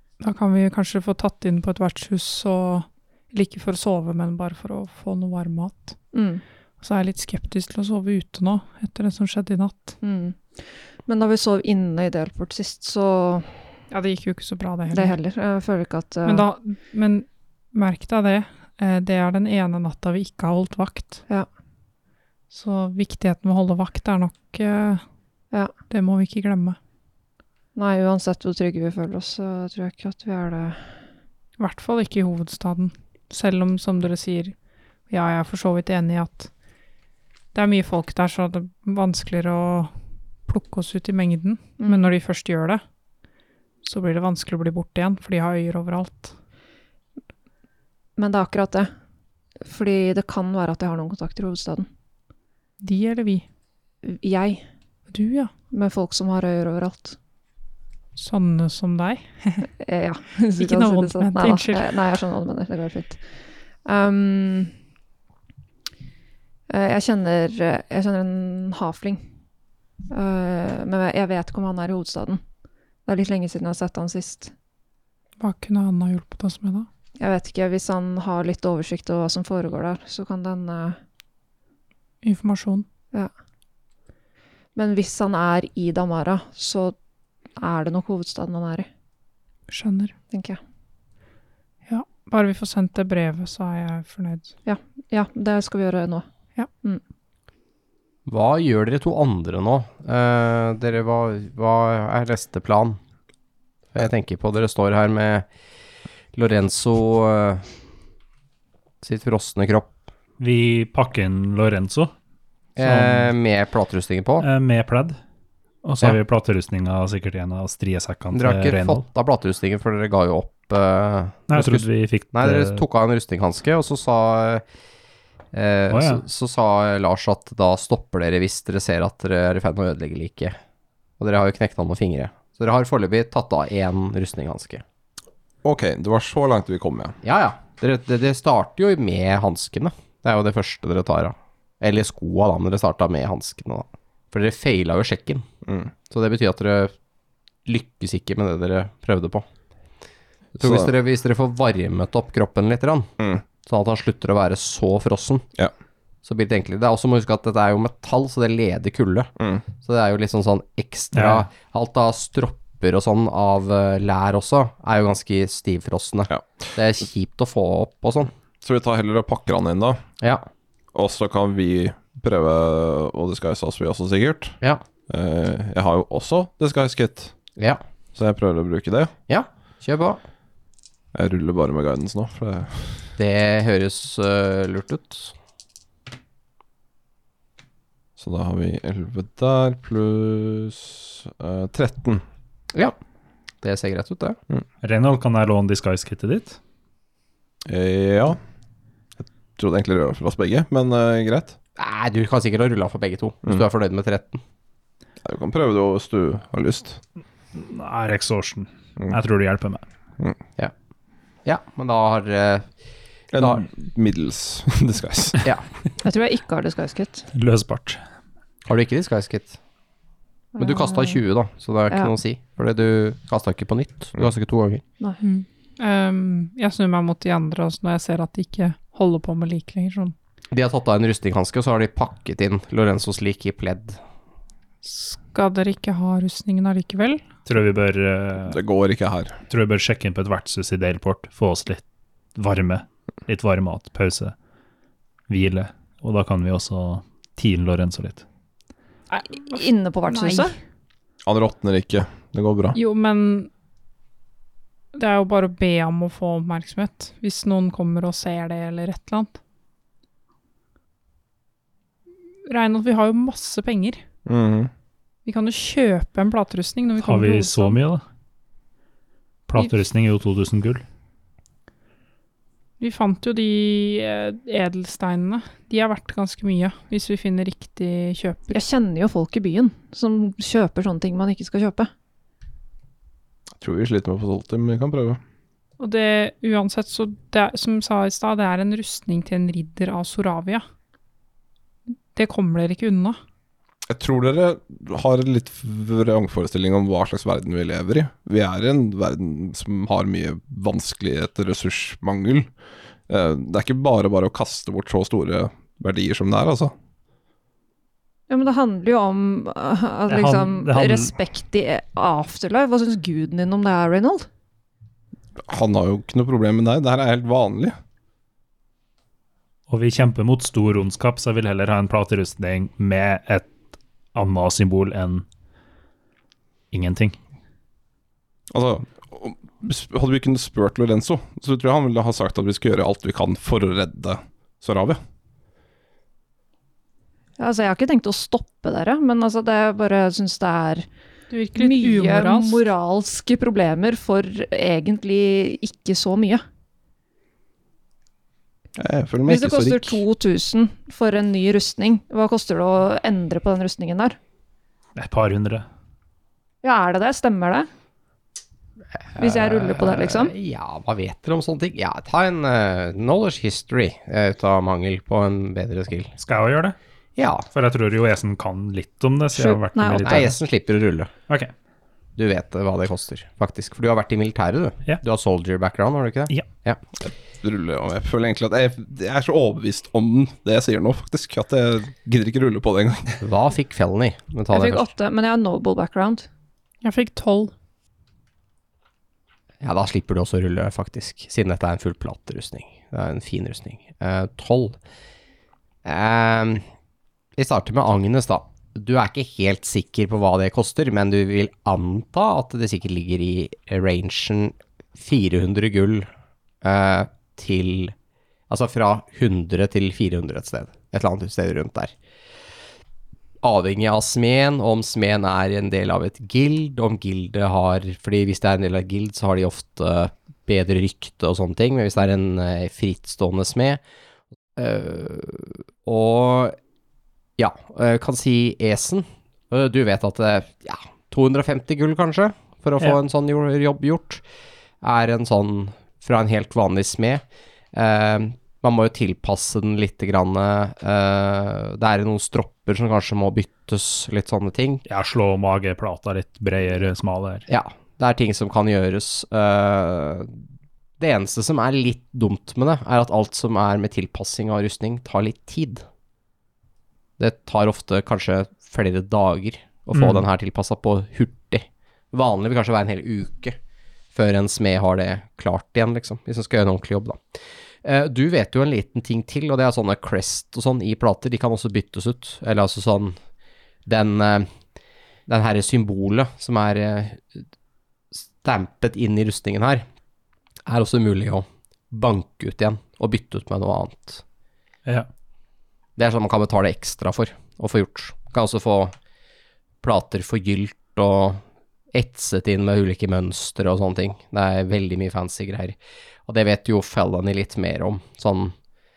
Da kan vi kanskje få tatt inn på et vertshus, og, eller ikke for å sove, men bare for å få noe varm mat. Mm. Så er jeg litt skeptisk til å sove ute nå, etter det som skjedde i natt. Mm. Men da vi sov inne i Delport sist, så Ja, det gikk jo ikke så bra det Det heller. heller. Jeg føler ikke at eh, Men, da, men merk deg det. eh, Det er den ene natta vi ikke har holdt vakt. Ja. Så viktigheten med å holde vakt er nok eh, Ja. Det må vi ikke glemme. Nei, uansett hvor trygge vi føler oss, så tror jeg ikke at vi er det. I hvert fall ikke i hovedstaden. Selv om, som dere sier, ja, jeg er for så vidt enig i at det er mye folk der, så det er vanskeligere å plukke oss ut i mengden. Mm. Men når de først gjør det, så blir det vanskelig å bli borte igjen, for de har øyer overalt. Men det er akkurat det. Fordi det kan være at jeg har noen kontakter i hovedstaden. De eller vi? Jeg, Du, ja. med folk som har øyer overalt. Sånne som deg. Eh, Ja. Ikke noe vondt ment, Nei da, unnskyld. eh, Nei, jeg skjønner hva du mener. Det går helt fint. Um, eh, jeg kjenner Jeg kjenner en hafling. Eh, men jeg vet ikke om han er i hovedstaden. Det er litt lenge siden jeg har sett han sist. Hva kunne han ha hjulpet oss med da? Jeg vet ikke, Hvis han har litt oversikt over hva som foregår der, så kan den eh, Informasjon. Men hvis han er i Damara, så er det nok hovedstaden han er i, Skjønner. tenker jeg. Bare vi får sendt det brevet, så er jeg fornøyd. Ja, det skal vi gjøre nå. Hva gjør dere to andre nå? Eh, dere, hva, hva er neste plan? Jeg tenker på dere står her med Lorenzo eh, sitt frosne kropp Vi pakker inn Lorenzo eh, med platerustninger på. eh, med pledd. Og så har Ja. vi platerustninga sikkert i en av striesekkene Dere har til ikke Reynold. fått av platerustningen, for dere ga jo opp eh, eh, Nei, jeg dere trodde vi fikk Nei, eh, dere tok av en rustinghanske, og så sa eh, Å, ja. så, så sa Lars at da stopper dere hvis dere ser at dere er i ferd med å ødelegge liket. Og dere har jo knekt av noen fingre. Så dere har foreløpig tatt av én rustninghanske. Ok, det var så langt vi kom, ja. Ja, ja. Dere, dere, dere starter jo med hanskene. Det er jo det første dere tar av. Eller skoa, da, men dere starta med hanskene, da. For dere feila jo sjekken. Mm. Så det betyr at dere lykkes ikke med det dere prøvde på. Jeg tror Så- hvis, dere, hvis dere får varmet opp kroppen litt, grann, Mm. sånn at han slutter å være så frossen, Ja. så blir det enklere. Det er også må huske at dette er jo metall, så det leder kulde. Mm. Så det er jo litt sånn, sånn ekstra Ja. Alt av stropper og sånn av eh, lær også, er jo ganske stivfrosne. Ja. Det er kjipt å få opp og sånn. Så vi tar heller og pakker han inn, da. Ja. Og så kan vi prøve å disguise oss, vi også, sikkert. Ja. Eh, jeg har jo også disguise kit. ja. Så jeg prøver å bruke det. Kjør på. Jeg ruller bare med guidance nå, for det Det høres øh, lurt ut. Så da har vi 11 der, pluss eh, 13. Det ser greit ut, det. Reynold, kan jeg låne disguise-kittet ditt? Eh, ja. Jeg trodde egentlig det var for oss begge, men eh, greit. Nei, du kan sikkert ha rulla for begge to, hvis Mm. du er fornøyd med 13. Ja, Du kan prøve det hvis du har lyst. Nei, exhaustion. Mm. Jeg tror det hjelper meg. Ja, men da har øh, En Da- middels disguise. Jeg tror jeg ikke har disguise kit. Løsbart. Har du ikke disguise kit? Men du kasta 20, da, så det er ikke Ja. noe å si. Fordi du kasta ikke på nytt. Du kasta ikke to ganger. Nei. Mm. Ehm, jeg snur meg mot de andre også når jeg ser at de ikke holder på med lik lenger. Sånn. De har tatt av en rustinghanske, og så har de pakket inn Lorenzos lik i pledd. Skal dere ikke ha rustningen allikevel? Tror vi bør, eh, Det går ikke her. tror vi bør sjekke inn på et vertshus i Daleport, få oss litt varme. Litt varm mat, pause, hvile. Og da kan vi også teale Lorenzo litt. Inne på vertshuset? Han råtner ikke. Det går bra. Jo, men det er jo bare å be om å få oppmerksomhet. Hvis noen kommer og ser det, eller et eller annet. Reinhold, vi har jo masse penger. Mhm. Vi kan jo kjøpe en platerustning når vi Har kommer vi til så hovedstaden. mye, da? Platerustning er jo 2000 gull. Vi fant jo de eh, edelsteinene. De er verdt ganske mye, hvis vi finner riktig kjøper. Jeg kjenner jo folk i byen som kjøper sånne ting man ikke skal kjøpe. Jeg tror vi sliter med på Solti, men vi kan prøve. Og det uansett, så det, er- som jeg sa i stad, det er en rustning til en ridder av Soravia. Det kommer dere ikke unna. Jeg tror dere har en litt vrangforestilling om hva slags verden vi lever i. Vi er i en verden som har mye vanskeligheter, ressursmangel. Eh, Det er ikke bare bare å kaste bort så store verdier som det er, altså. Ja, men det handler jo om uh, at Det han- liksom, det handler- respekt i afterlife. Hva syns guden din om det er, Reynold? Han har jo ikke noe problem med deg, det her er helt vanlig. Og vi kjemper mot stor ondskap, så jeg vil heller ha en platerustning med et annet symbol enn ingenting. Altså, om- hadde vi kunnet spurt Lorenzo, så tror jeg han ville ha sagt at vi skal gjøre alt vi kan for å redde Sarabia. Ja, Altså, jeg har ikke tenkt å stoppe dere, men altså, det er bare, jeg syns det er Det virker litt mye umoralsk. moralske problemer for egentlig ikke så mye. Jeg føler meg Hvis det ikke så koster rik. 2000 for en ny rustning, hva koster det å endre på den rustningen der? Et par hundre. Ja, er det det? Stemmer det? Hvis jeg ruller på det, liksom? Eh, Ja, hva vet dere om sånne ting? Ja, ta en eh, knowledge history eh, ut av mangel på en bedre skill. Skal jeg òg gjøre det? Ja. For jeg tror jo Esen kan litt om det, så jeg har vært Nei, med Nei, litt gjesten slipper å rulle. der. Ok, Du vet eh, hva det koster, faktisk. For du har vært i militæret, du. Ja. Du har soldier background, har du ikke det? rulle og Jeg føler egentlig at jeg, jeg er så overbevist om det jeg sier nå, faktisk, at jeg gidder ikke rulle på det engang. Hva fikk Felony? Men ta Jeg det fikk først. åtte, men jeg har noble background. Jeg fikk tolv. Ja, da slipper du også å rulle, faktisk. Siden dette er en full platerustning. Det er en fin rustning. Eh, Tolv. Eh, vi starter med Agnes, da. Du er ikke helt sikker på hva det koster, men du vil anta at det sikkert ligger i rangen 400 gull eh, til Altså fra 100 til 400 et sted. Et eller annet sted rundt der. Avhengig av smeden, om smeden er en del av et gild, om gildet har Fordi hvis det er en del av et gild, så har de ofte bedre rykte og sånne ting, men hvis det er en eh, frittstående smed øh, Og ja, øh, kan si Esen. Øh, du vet at eh, ja, 250 gull, kanskje, for å få Ja. en sånn jo- jobb gjort, er en sånn fra en helt vanlig smed. Eh, man må jo tilpasse den litt. Grann, eh, det er noen stropper som kanskje må byttes, litt sånne ting. jeg slår mageplata litt bredere, smalere. Ja, det er ting som kan gjøres. Eh, det eneste som er litt dumt med det, er at alt som er med tilpassing av rustning, tar litt tid. Det tar ofte kanskje flere dager å få Mm. den her tilpassa på hurtig. Vanlig vil kanskje være en hel uke før en smed har det klart igjen, liksom, hvis en skal gjøre en ordentlig jobb, da. Eh, Du vet jo en liten ting til, og det er sånne crest og sånn i plater. De kan også byttes ut. Eller altså sånn Den, eh, den herre symbolet som er eh, stampet inn i rustningen her, er også mulig å banke ut igjen og bytte ut med noe annet. Ja. Det er sånn man kan betale ekstra for å få gjort. Kan også få plater forgylt og etset inn med ulike mønstre og sånne ting. Det er veldig mye fancy greier. Og det vet jo Fellany litt mer om. Sånn